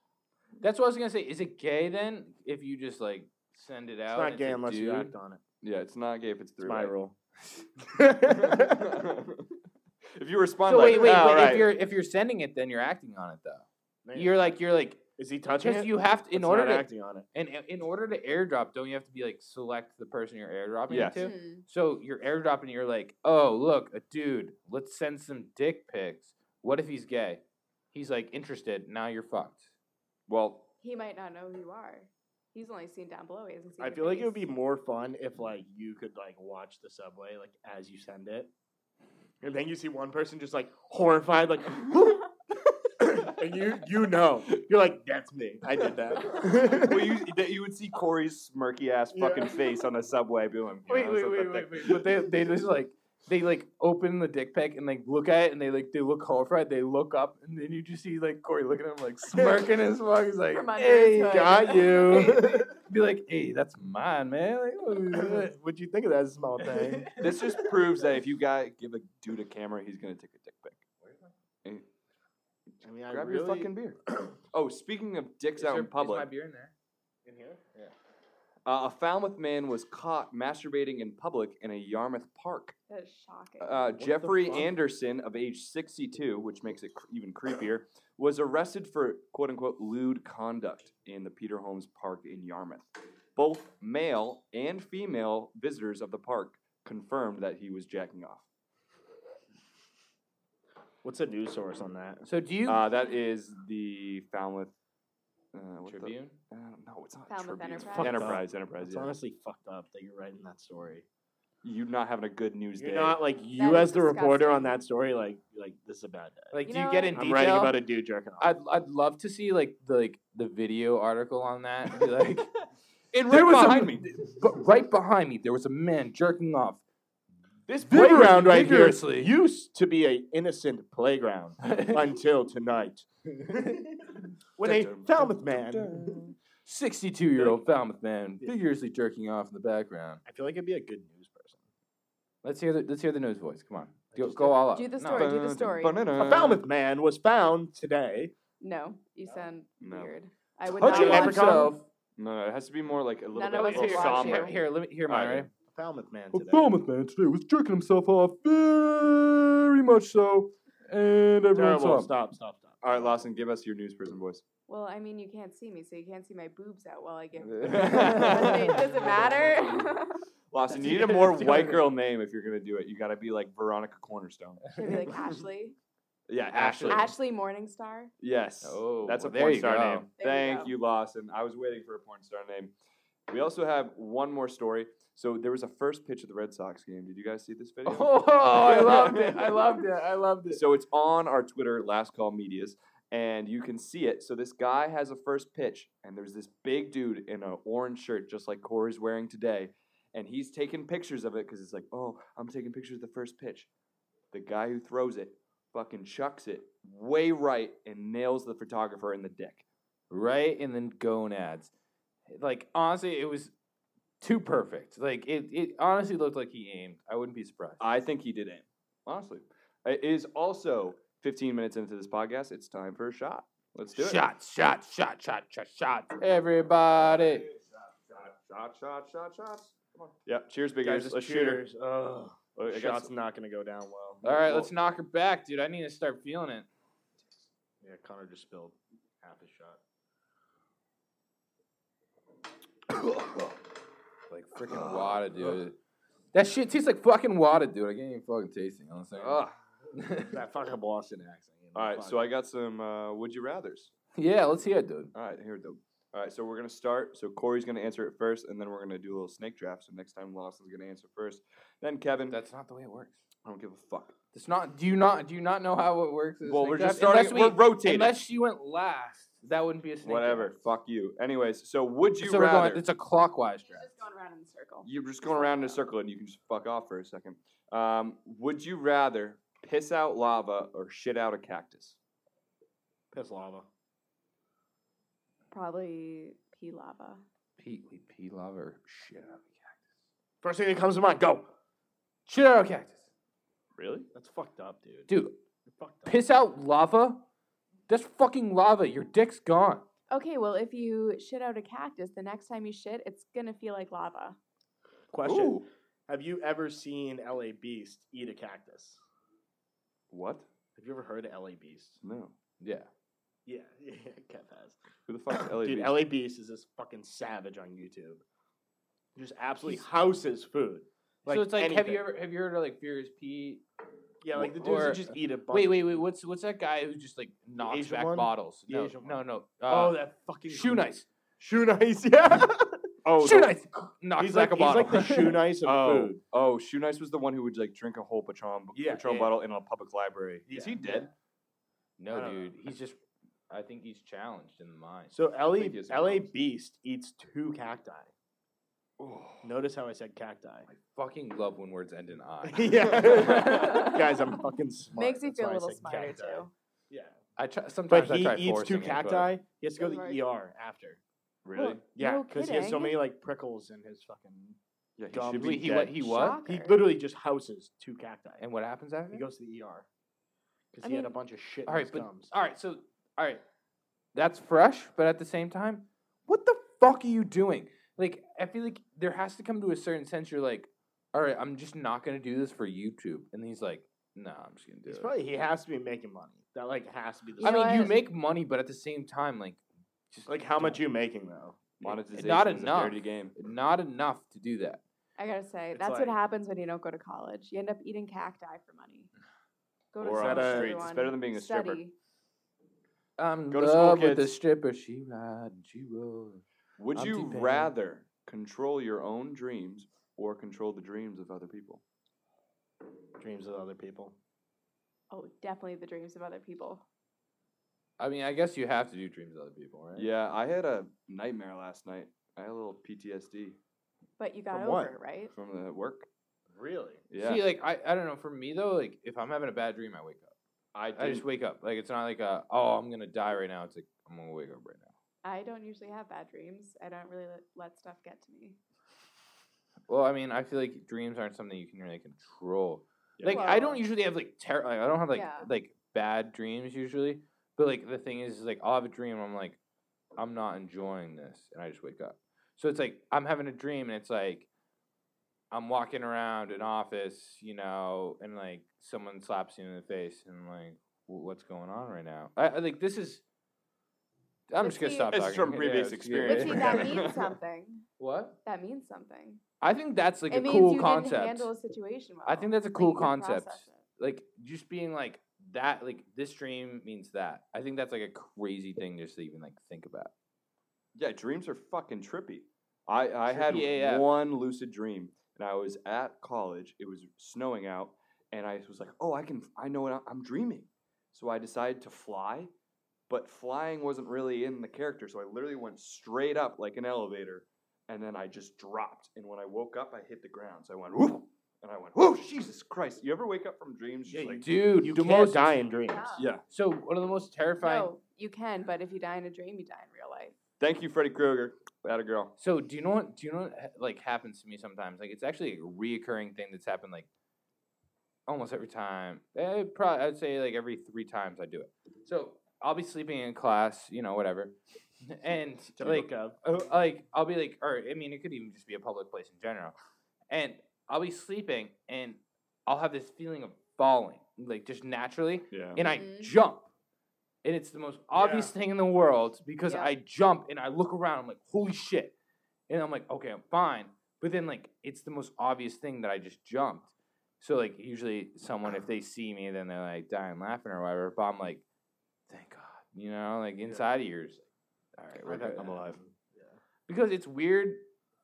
That's what I was gonna say. Is it gay then? If you just like send it It's out, not and gay a unless you dude? act on it. Yeah, it's not gay if it's It's three. my rule. if you respond, So like, wait, wait, "Ah, wait. alright," If you're if you're sending it, then you're acting on it though. Man, You're like you're like is he touching because it? you have to in That's order not to acting on it. and in, in order to airdrop, don't you have to be like select the person you're airdropping Yes. to? Hmm. So you're airdropping, you're like, oh look, a dude. Let's send some dick pics. What if he's gay? He's like interested. Now you're fucked. well, He might not know who you are. He's only seen down below. He hasn't seen. I your feel like it would be face. more fun if like you could like watch the subway like as you send it, and then you see one person just like horrified, like, and you you know you're like that's me. I did that. well, you that you would see Corey's smirky ass Yeah. fucking face on a subway, be like, "Yeah, wait, that's wait, not that wait, dick." wait, wait. But they they just like they like open the dick pic and like look at it and they like they look horrified. They look up and then you just see like Corey looking at him like smirking his fuck. He's like, From under his "Hey, hood." got you." Be like, "Hey, that's mine, man." Like, what was that?" What'd you think of that small thing? This just proves that if you guy give a dude a camera, he's gonna take a dick pic. I mean, I Grab really your fucking beer. oh, speaking of dicks Is out there- in is public, my beer in there? in here. Uh, a Falmouth man was caught masturbating in public in a Yarmouth park. That is shocking. Uh, the Jeffrey fuck? Anderson, of age 62, which makes it cr- even creepier, was arrested for quote unquote lewd conduct in the Peter Holmes Park in Yarmouth. Both male and female visitors of the park confirmed that he was jacking off. What's a news source on that? So do you Uh, that is the Falmouth. Uh, what the- Tribune? uh, no, it's not Falmouth Tribune. Enterprise? Fucked up. Enterprise, Enterprise. It's yeah. honestly fucked up that you're writing that story. You're not having a good news You're day. not like you That as is the reporter on disgusting. that story. Like like this is a bad day. like You do you get know- in I'm detail? writing about a dude jerking off. I'd I'd love to see like the like the video article on that. and Be like, and There right was a- behind me, but right behind me there was a man jerking off. this Dig Right, around right here vigorously. used to be an innocent playground until tonight. when a Falmouth man. 62 year old Falmouth man vigorously jerking off in the background. I feel like I'd be a good news person. Let's hear the let's hear the news voice. Come on. Go, go all out. Do the No. story. do the story. Uh, A Falmouth man was found today. No, you sound No. weird. I would Touch not it, watch leprechaun. that. So, No, it has to be more like a little None bit of us Oh, more would watch somber. here, here, let me hear mine. Alright. Right? A Falmouth man A today. Falmouth man today was jerking himself off very much so, and everyone saw Terrible. him. Stop, stop, stop. All right, Lawson, give us your news prison voice. Well, I mean, you can't see me, so you can't see my boobs out while I give. Does it does it matter? Lawson, you That's need a good. more That's white good. girl name if you're gonna do it. You gotta be like Veronica Cornerstone. Should be like Ashley, Yeah, Ashley. Ashley. Ashley Morningstar. Yes. Oh, that's a well, there porn you star go. name. There you Thank go. you, Lawson. I was waiting for a porn star name. We also have one more story. So there was a first pitch of the Red Sox game. Did you guys see this video? Oh, I loved it. I loved it. I loved it. So it's on our Twitter, Last Call Medias, and you can see it. So this guy has a first pitch, and there's this big dude in an orange shirt, just like Corey's wearing today, and he's taking pictures of it because it's like, oh, I'm taking pictures of the first pitch. The guy who throws it fucking chucks it way right and nails the photographer in the dick. right and then gonads. Like honestly, it was too perfect. Like it, it honestly looked like he aimed. I wouldn't be surprised. I think he did aim, honestly. It is also 15 minutes into this podcast. It's time for a shot. Let's do it. Shot, shot, shot, shot, shot, shot. Everybody. Shot, shot, shot, shots. Come on. Yeah, cheers, big Guys, ears. just Let's shoot her. cheers. Ugh. Oh, I got Shot's some- not gonna go down well. All right, Well- let's knock her back, dude. I need to start feeling it. Yeah, Connor just spilled half his shot. Like freaking water, dude. That shit tastes like fucking water, dude. I can't even fucking taste it. You know what Ah. I'm saying? That fucking Boston accent. you know, All right, fuck. so I got some uh, would you rather's. yeah, let's hear it, dude. All right, here we go. All right, so we're gonna start. So Corey's gonna answer it first, and then we're gonna do a little snake draft. So next time Lawson's gonna answer first, then Kevin. That's not the way it works. I don't give a fuck. It's not. Do you not? Do you not know how it works? as a Well, snake we're just draft? Unless starting. we're we- rotating. Unless she went last, that wouldn't be a snake. Whatever. draft. Fuck you. Anyways, so would you So we're rather? going. It's a clockwise She's draft. just going around in a circle. You're just going around in a circle, and you can just fuck off for a second. Um, would you rather piss out lava or shit out a cactus? piss lava. Probably pea lava. Pete, we pea lover. Shit out of cactus. First thing that comes to mind, go. Shit out of cactus. Really? That's fucked up, dude. Dude, You're fucked up. piss out lava? That's fucking lava. Your dick's gone. Okay, well, if you shit out a cactus, the next time you shit, it's gonna feel like lava. Question: Ooh. Have you ever seen LA Beast eat a cactus? What? Have you ever heard of LA Beast? No. Yeah. Yeah, yeah, Kev has. Who the fuck's LA? Dude, Beast? LA Beast is this fucking savage on YouTube. He Just absolutely houses food. so it's like, have anything. you ever have you heard of like Furious Pete? Yeah, like the dudes or- that just eat a bunch. Wait, wait, wait. What's what's that guy who just like knocks Asian back one? bottles? The no, Asian no, one. no, Oh, Uh, that fucking shoe nice. Shoe nice. Yeah. Oh, shoe the- nice. Knocks he's like, back a he's bottle. like the shoe nice of Oh, food. oh, Shoe Nice was the one who would like drink a whole Patron, Yeah, Patron yeah. bottle in a public library. Yeah. Is he dead? I no, don't know. dude. He's just. I think he's challenged in the mind. So LA, think he has LA problems. E Beast eats two cacti. Oh. Notice how I said cacti. fucking love when words end in I. yeah. Guys, I'm fucking smart. Makes me That's feel a why I little said smarter cacti. too. Yeah. I try, sometimes But he I try eats forcing two it, but- cacti. He has to go to Right. the ER after. Really? Yeah, No because he has so kidding. many like prickles in his fucking. Yeah, he Dumb. should be Wait, he dead. what? He what? He Shocker. literally just houses two cacti, And what happens after? he goes to the ER because I he had a mean- bunch of shit in All right, his but- gums. All right, so all right, that's fresh, but at the same time, what the fuck are you doing? Like, I feel like there has to come to a certain sense. You're like, all right, I'm just not gonna do this for YouTube, and he's like, no, I'm just gonna do He's it. probably he has to be making money. That like has to be the. I You know mean, you what? make money, but at the same time, like, just like how don't- much you making though? Monetization Not is enough. a dirty game. Not enough to do that. I gotta say, It's that's like- what happens when you don't go to college. You end up eating cacti for money. Go to Or college, on the streets. It's everyone. better than being a stripper. Study. I'm Go go to to school, with the kids. stripper. She ride and she roll. Would I'm you deep in. rather control your own dreams or control the dreams of other people? Dreams of other people. Oh, definitely the dreams of other people. I mean, I guess you have to do dreams of other people, right? Yeah, I had a nightmare last night. I had a little PTSD But you got From over what? it, right? from the work. Really? Yeah, See, like I, I don't know. For me though, like if I'm having a bad dream, I wake up. I, I just didn't- wake up. Like it's not like a, oh, I'm gonna die right now. It's like I'm gonna wake up right now. I don't usually have bad dreams. I don't really let, let stuff get to me. Well, I mean, I feel like dreams aren't something you can really control. Like I Well- don't usually have like terror. Like, I don't have like Yeah. like bad dreams usually. But like the thing is, is like I'll have a dream. I'm like, I'm not enjoying this, and I just wake up. So it's like I'm having a dream, and it's like I'm walking around an office, you know, and like someone slaps you in the face, and I'm like, "Wh- what's going on right now? I, I like this is. I'm But just gonna see- stop This is talking. from Yeah, previous it's- yeah, experience But yeah. for see, that Kevin. means something. What? That means something. I think that's like it a means cool you concept. didn't handle a situation well. I think that's a Like, cool you didn't concept. process it. like just being like that like this dream means that i think that's like a crazy thing just to even like think about Yeah, dreams are fucking trippy. I, I had Trippy AF. one lucid dream, and I was at college. It was snowing out, and I was like, "Oh, I can, I know what I- I'm dreaming." So I decided to fly, but flying wasn't really in the character. So I literally went straight up like an elevator, and then I just dropped. And when I woke up, I hit the ground. So I went whoop, and I went whoa, Jesus Christ! You ever wake up from dreams? just Yeah, you like, dude You the can't most die in dreams. Yeah. yeah. so one of the most terrifying No, you can, but if you die in a dream, you die in real life. Thank you, Freddy Krueger. That a girl. so do you know what do you know what ha- like happens to me sometimes like it's actually a reoccurring thing that's happened like almost every time eh, probably i'd say like every three times i do it so i'll be sleeping in class you know whatever and like Oh, like I'll be like, or I mean, it could even just be a public place in general, and I'll be sleeping and I'll have this feeling of falling, like just naturally, Yeah. and I Mhm. jump, and it's the most obvious thing in the world because Yeah. I jump and I look around, I'm like, holy shit, and I'm like, okay, I'm fine, but then like it's the most obvious thing that I just jumped, so like usually someone if they see me, then they're like dying laughing or whatever, but I'm like, thank God, you know, like inside of yours. All right, we're good." alive. because it's weird